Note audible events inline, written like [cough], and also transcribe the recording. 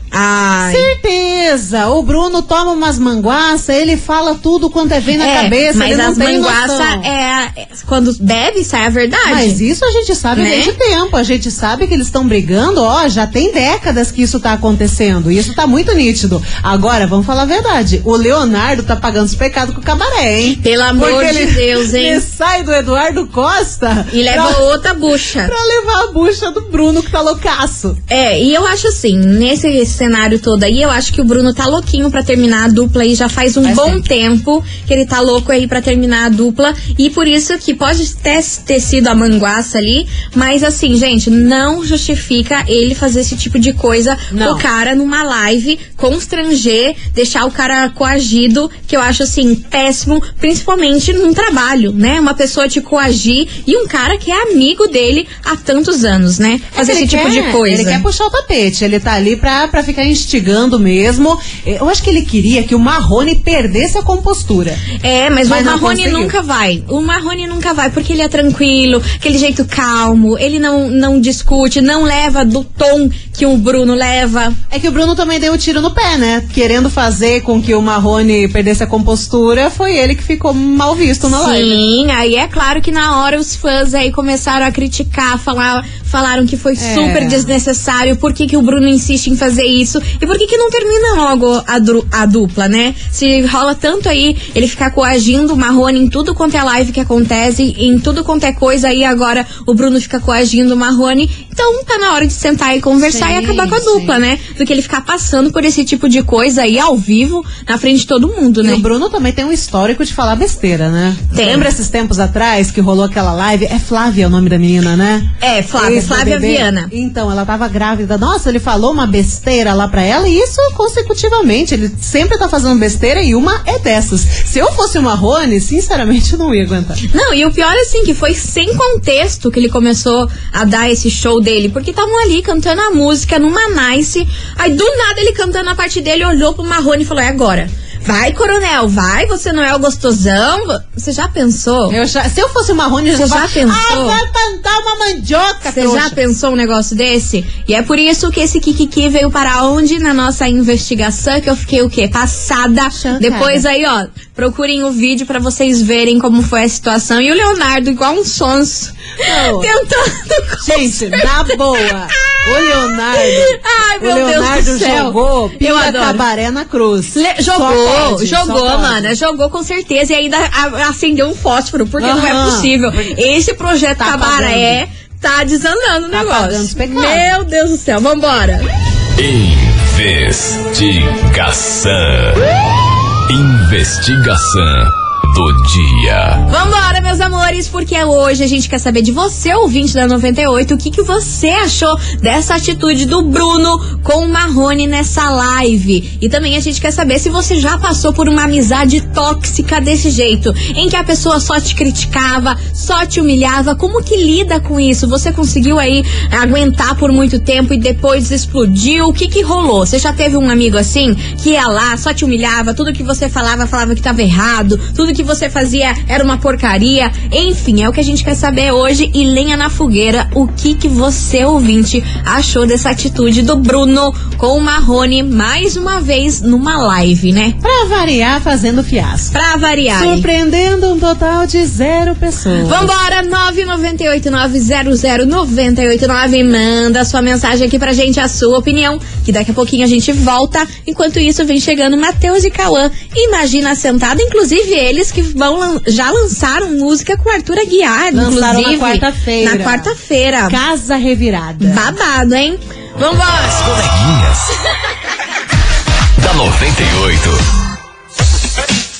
Ai. Certeza! O Bruno toma umas manguaça, ele fala tudo quanto é vem na É, cabeça, mas as tem manguaça noção. é, é- quando bebe sai a verdade. Mas isso a gente sabe Né? desde tempo. A gente sabe que eles estão brigando, ó, já tem décadas que isso tá acontecendo. E isso tá muito nítido. Agora, vamos falar a verdade. O Leonardo tá pagando os pecados com o cabaré, hein? Pelo amor Porque de ele, Deus, [laughs] hein? Ele sai do Eduardo Costa E leva pra, outra bucha. pra levar a bucha do Bruno, que tá loucaço. É, e eu acho assim, nesse cenário todo aí, eu acho que o Bruno tá louquinho pra terminar a dupla aí já faz um Faz bom tempo. tempo que ele tá louco aí pra terminar a dupla e por isso que pode ter, ter sido a manguaça ali, mas assim, gente, não justifica ele fazer esse tipo de coisa Não. com o cara numa live, constranger, deixar o cara coagido, que eu acho assim, péssimo, principalmente num trabalho, né? Uma pessoa te coagir e um cara que é amigo dele há tantos anos, né? Fazer É esse tipo quer- de coisa. Ele quer puxar o tapete, ele tá ali pra, pra ficar instigando mesmo. Eu acho que ele queria que o Marrone perdesse a compostura. É, mas, Mas o Marrone nunca vai. O Marrone nunca vai, porque ele é tranquilo, aquele jeito calmo, ele não, não discute, não leva do tom que o Bruno leva. É que o Bruno também deu um tiro no pé, né? Querendo fazer com que o Marrone perdesse a compostura, foi ele que ficou mal visto na live. Sim, aí é claro que na hora os fãs aí começaram a criticar, falar, falaram que foi É. super desnecessário, por que, que o Bruno insiste em fazer isso e por que, que não termina logo a, a dupla, né? Se rola tanto aí ele ficar coagindo o Marrone em tudo quanto é live que acontece, em tudo quanto é coisa aí agora o Bruno fica coagindo o Marrone, então tá na hora de sentar e conversar e Sim, acabar com a sim. dupla, né? Do que ele ficar passando por esse tipo de coisa aí ao vivo na frente de todo mundo, E né? o Bruno também tem um histórico de falar besteira, né? Tem. Lembra esses tempos atrás que rolou aquela live? É Flávia o nome da menina, né? É, Flávia, Flávia Ex-BBB. Viana. Então, ela tava grávida. Nossa, ele falou uma besteira lá pra ela e isso consecutivamente. Ele sempre tá fazendo besteira e uma é dessas. Se eu fosse o Marrone, sinceramente, eu não ia aguentar. Não, e o pior assim, que foi sem contexto que ele começou a dar esse show dele, porque estavam ali cantando a música numa nice, aí do nada ele cantando a parte dele, olhou pro Marrone e falou, é agora. Vai, coronel, vai, você não é o gostosão. Você já pensou? Eu já- se eu fosse o Marrone, eu Você já já pensou? Ah, vai plantar uma mandioca, Você trouxa." já pensou um negócio desse? E é por isso que esse Kikiki veio para onde na nossa investigação, que eu fiquei o quê? Passada. Chocada. Depois aí, ó, procurem o vídeo pra vocês verem como foi a situação. E o Leonardo, igual um sonso, Não. tentando... Gente, na boa. O Leonardo. [laughs] Ai, meu o Leonardo Deus do céu. jogou adoro. cabaré na cruz. Le- jogou, pode, jogou, mana. Jogou com certeza. E ainda acendeu um fósforo, porque não é possível. Esse projeto Tá Cabaré tá desandando o Tá negócio. pagando os pecados. Meu Deus do céu, vambora. Investigação. Investigação do dia. Vambora, meus amores, porque hoje a gente quer saber de você, ouvinte da 98, o que, que você achou dessa atitude do Bruno com o Marrone nessa live. E também a gente quer saber se você já passou por uma amizade tóxica desse jeito, em que a pessoa só te criticava, só te humilhava. Como que lida com isso? Você conseguiu aí aguentar por muito tempo e depois explodiu? O que que rolou? Você já teve um amigo assim que ia lá, só te humilhava, tudo que você falava, falava que tava errado, tudo que você fazia era uma porcaria. Enfim, é o que a gente quer saber hoje e lenha na fogueira o que que você, ouvinte, achou dessa atitude do Bruno com o Marrone mais uma vez numa live, né? Pra variar, fazendo fiasco. Pra variar. Surpreendendo um total de zero pessoas. Vambora, 998900989. Manda sua mensagem aqui pra gente, a sua opinião, que daqui a pouquinho a gente volta. Enquanto isso, vem chegando Matheus e Cauã. Imagina sentado, inclusive eles que vão lan- já lançaram música com Arthur Aguiar, Lançaram inclusive. na quarta-feira. Na quarta-feira. Casa revirada. Babado, hein? Vambora! Coleguinhas. [laughs] da 98.